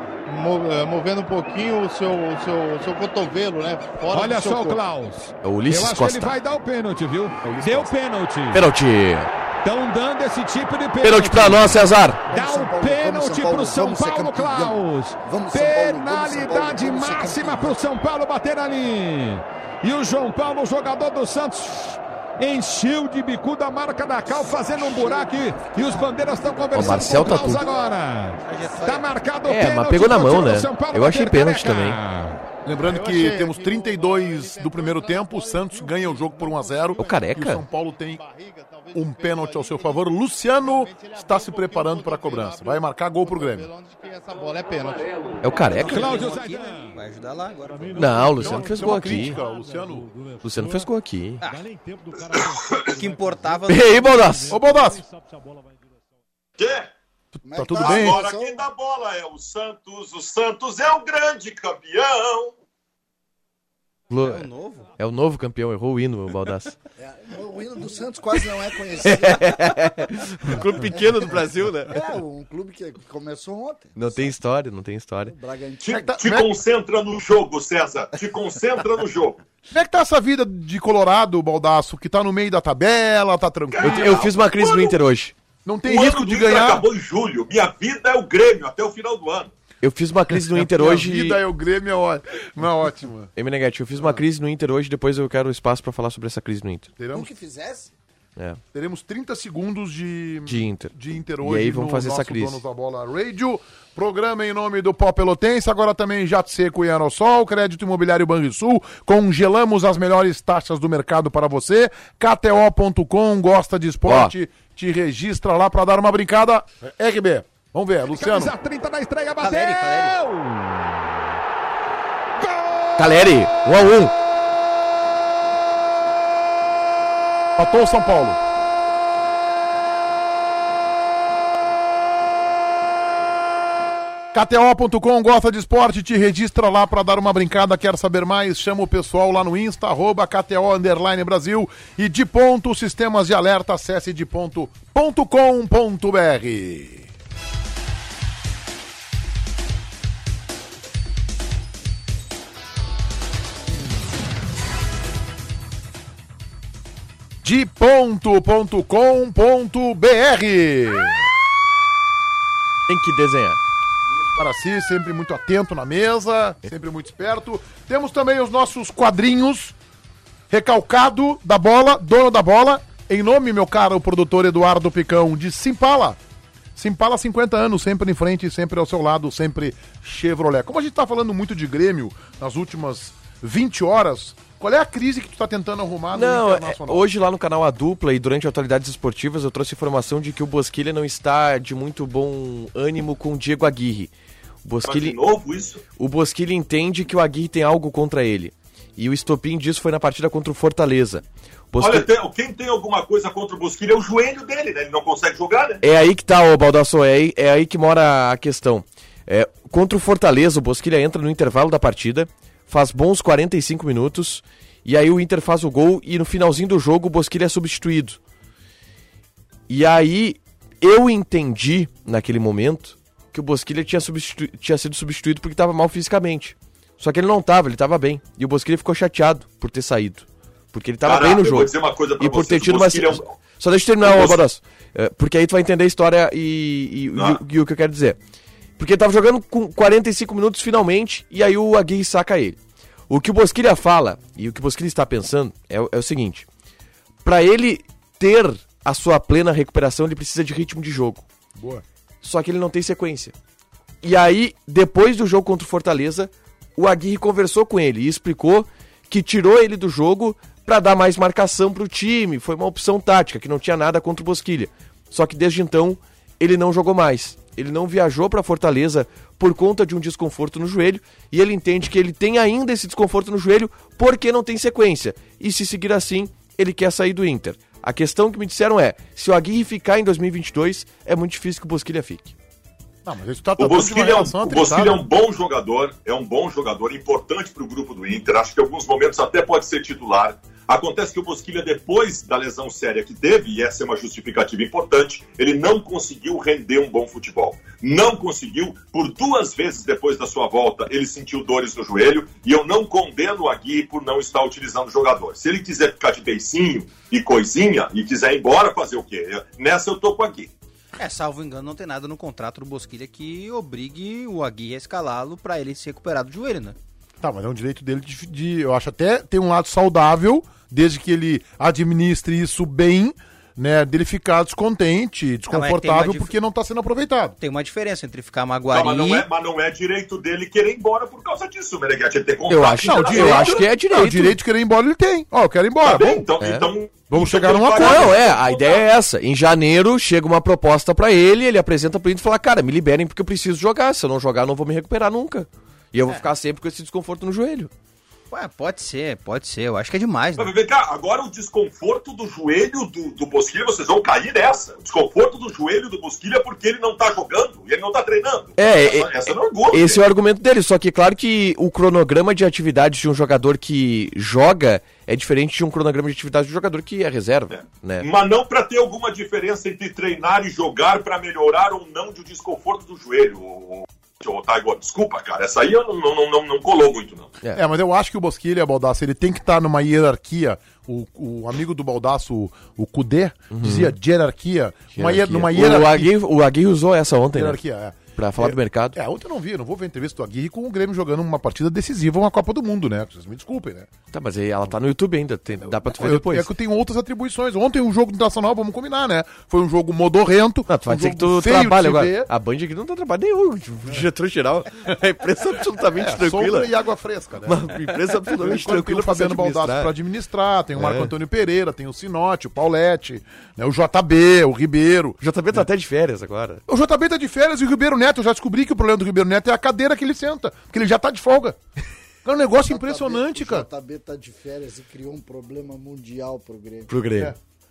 mo- eh, movendo um pouquinho o seu, o seu, o seu cotovelo, né? Fora Olha do seu só o corpo. Klaus. É o Ulisses Eu acho Costa. É que ele vai dar o pênalti, viu? Deu pênalti. Pênalti. Estão dando esse tipo de pênalti. Pênalti pra nós, Cesar. Dá Vamos, São o Paulo, vamos, pênalti São Paulo, pro São vamos ser Paulo, campeão. Klaus. Vamos, São Paulo, vamos, São Paulo, Penalidade vamos ser máxima campeão. pro São Paulo bater ali. E o João Paulo, jogador do Santos, encheu de bicuda a marca da Cal, fazendo um buraco. e- E os bandeiras estão conversando O Marcel com tá o Klaus tudo. agora. Tá marcado o É, pênalti mas pegou na pro mão, time do né? São Paulo Eu achei bater pênalti careca. Lembrando que temos 32 do primeiro tempo, o Santos ganha o jogo por 1 a 0. Ô, careca. E o São Paulo tem um pênalti ao seu favor. Luciano está se preparando para a cobrança. Vai marcar gol pro Grêmio. Onde que essa bola é pênalti. É o careca? Cláudio Zaidan. Vai ajudar lá agora. Não, o Luciano fez Isso é gol uma aqui. crítica, Luciano. Luciano fez gol aqui. Dá nem tempo do cara pensar O que importava. E aí, Baldaço? Ô, Baldaço, se a bola vai em direção. Quê? tá tudo É, bem? É, Agora quem dá bola é o Santos. O Santos é o grande campeão. Lu- É novo? É o novo campeão, errou o hino, o Baldaço. É, o hino do Santos quase não é conhecido. é Clube pequeno do Brasil, né? É um clube que começou ontem. Não tem história, não tem história. O Bragantino. Te, tá- te como né? é que- concentra no jogo, César. Te concentra no jogo. Como é que tá essa vida de Colorado, Baldaço? Que tá no meio da tabela, tá tranquilo. Eu, eu fiz uma crise no Inter hoje. Não O tem ano risco de Inter ganhar. acabou em julho. Minha vida é o Grêmio até o final do ano. Eu fiz uma crise no Inter Minha hoje. vida Ah. é o Grêmio, é ó- não é ótima. M. Negativo, eu fiz uma crise no Inter hoje, depois eu quero espaço pra falar sobre essa crise no Inter. Um Teremos, que fizesse? É, teremos 30 segundos de... de Inter. de Inter E hoje aí vamos no fazer essa nosso crise. Donos da Bola Radio. Programa em nome do Pó Pelotense, agora também Jato Seco e Aerosol, Crédito Imobiliário Banrisul, congelamos as melhores taxas do mercado para você, KTO.com, gosta de esporte, te registra lá para dar uma brincada. RB, vamos ver, Luciano. Camisa 30 na estreia, bateu. Caleri, Caleri, 1 a um. Matou o São Paulo. KTO.com gosta de esporte, te registra lá para dar uma brincada, quer saber mais? Chama o pessoal lá no Insta, arroba KTO Underline Brasil e de ponto, sistemas de alerta, acesse de ponto.com.br. de ponto.com.br. Tem que desenhar. Para si, sempre muito atento na mesa, sempre muito esperto. Temos também os nossos quadrinhos. Recalcado da bola, dono da bola. Em nome, meu caro produtor Eduardo Picão, de Simpala. Simpala 50 anos, sempre em frente, sempre ao seu lado, sempre Chevrolet. Como a gente tá falando muito de Grêmio nas últimas 20 horas, qual é a crise que tu tá tentando arrumar no Não, é, Internacional? hoje lá no canal A Dupla e durante atualidades esportivas eu trouxe informação de que o Bosquilha não está de muito bom ânimo com o Diego Aguirre. O Mas de Bosquilha, novo isso? o Bosquilha entende que o Aguirre tem algo contra ele. E o estopim disso foi na partida contra o Fortaleza. Bosquilha- Olha, tem- quem tem alguma coisa contra o Bosquilha é o joelho dele, né? Ele não consegue jogar, né? É aí que tá, ô Baldasso, é aí, é aí que mora a questão. É, contra o Fortaleza, o Bosquilha entra no intervalo da partida, faz bons 45 minutos, e aí o Inter faz o gol e no finalzinho do jogo o Bosquilha é substituído. E aí eu entendi, naquele momento, que o Bosquilha tinha, substitu- tinha sido substituído porque estava mal fisicamente. Só que ele não tava, ele tava bem. E o Bosquilha ficou chateado por ter saído. Porque ele tava Caraca, bem no eu jogo. vou dizer uma coisa pra e por ter vocês, o tido uma... Bosquilha é um- Só deixa eu terminar, O ô Bos- Baldasso. É, Porque aí tu vai entender a história e, e- e Ah. o- e o que eu quero dizer. Porque ele tava jogando com 45 minutos finalmente, e aí o Aguirre saca ele. O que o Bosquilha fala, e o que o Bosquilha está pensando, é, o- é o seguinte. Pra ele ter a sua plena recuperação, ele precisa de ritmo de jogo. Boa. Só que ele não tem sequência. E aí, depois do jogo contra o Fortaleza, o Aguirre conversou com ele e explicou que tirou ele do jogo pra dar mais marcação pro time. Foi uma opção tática, que não tinha nada contra o Bosquilha. Só que desde então, ele não jogou mais. Ele não viajou pra Fortaleza por conta de um desconforto no joelho e ele entende que ele tem ainda esse desconforto no joelho porque não tem sequência. E se seguir assim, ele quer sair do Inter. A questão que me disseram é: se o Aguirre ficar em 2022, é muito difícil que o Bosquilha fique. Não, mas isso tá O tratando de uma Bosquilha, é um, relação o atributada. Bosquilha é um bom jogador, é um bom jogador, importante para o grupo do Inter. Acho que em alguns momentos até pode ser titular. Acontece que o Bosquilha, depois da lesão séria que teve, e essa é uma justificativa importante, ele não conseguiu render um bom futebol. Não conseguiu, por duas vezes depois da sua volta, ele sentiu dores no joelho, e eu não condeno o Aguirre por não estar utilizando o jogador. Se ele quiser ficar de beicinho e coisinha, e quiser ir embora, fazer o quê? Nessa eu tô com o Aguirre. É, salvo engano, não tem nada no contrato do Bosquilha que obrigue o Aguirre a escalá-lo pra ele se recuperar do joelho, né? Tá, mas é um direito dele de, de- Eu acho até tem um lado saudável, desde que ele administre isso bem, né? Dele ficar é descontente, desconfortável, dif- porque não tá sendo aproveitado. Tem uma diferença entre ficar Não, magoari... mas, não é, mas não é direito dele querer ir embora por causa disso, Meneghete. Ele tem contrato. Eu acho- Não, Então, eu direito- acho que é direito. tá Não, o direito de querer ir embora ele tem. Ó, eu quero ir embora. Tá bem, Bom, então, é. então- Vamos então chegar tem num que acordo. pagar. Não, é, a ideia é essa. Em janeiro chega uma proposta pra ele, ele apresenta pro Inter e fala: "Cara, me liberem porque eu preciso jogar, se eu não jogar eu não vou me recuperar nunca". E É. eu vou ficar sempre com esse desconforto no joelho. Ué, pode ser, pode ser. Eu acho que é demais, né? Mas vem cá, agora o desconforto do joelho do, do Bosquilha, vocês vão cair nessa. O desconforto do joelho do Bosquilha porque ele não tá jogando, ele não tá treinando. É, essa, é- essa não é gol. Esse é o argumento dele, só que claro que o cronograma de atividades de um jogador que joga é diferente de um cronograma de atividades de um jogador que é reserva, né? Mas não pra ter alguma diferença entre treinar e jogar pra melhorar ou não de um desconforto do joelho. ô- ô- ô, Taigo, desculpa, cara, essa aí eu não, não, não, não, não colou muito, não. É, mas eu acho que o Bosquilha, Baldaço, ele tem que estar numa hierarquia. O, o amigo do Baldaço, o- o Kudê, dizia de hierarquia. Uma, hier- numa Uhum. é O hierarquia. Aguirre, o Aguirre usou essa ontem, né? hierarquia é. Pra falar do mercado. É, ontem eu não vi, eu não vou ver a entrevista do Aguirre com o Grêmio jogando uma partida decisiva, uma Copa do Mundo, né? Vocês me desculpem, né? Tá, mas aí ela tá no YouTube ainda, tem- dá pra tu ver Eu- depois. É que eu tenho outras atribuições. Ontem o jogo do Internacional, vamos combinar, né? Foi um jogo modorrento. Não, Ah, tu vai um dizer que jogo tu feio de trabalha se agora. ver. A Band aqui não tá trabalho nenhum. O diretor geral. É A imprensa absolutamente É, tranquila. sombra e água fresca, né? Uma imprensa absolutamente Enquanto tem tranquila o pra se Fabiano Baldassi administrar. É. pra administrar, tem o Marco Antônio Pereira, tem o Sinote, o Paulette, né, o JB, o Ribeiro. O JB tá até de férias agora. O JB tá de férias e o Ribeiro Neto, eu já descobri que o problema do Ribeiro Neto é a cadeira que ele senta, porque ele já tá de folga. É um negócio impressionante, O cara. JB tá de férias e criou um problema mundial pro Grêmio. Pro Grêmio.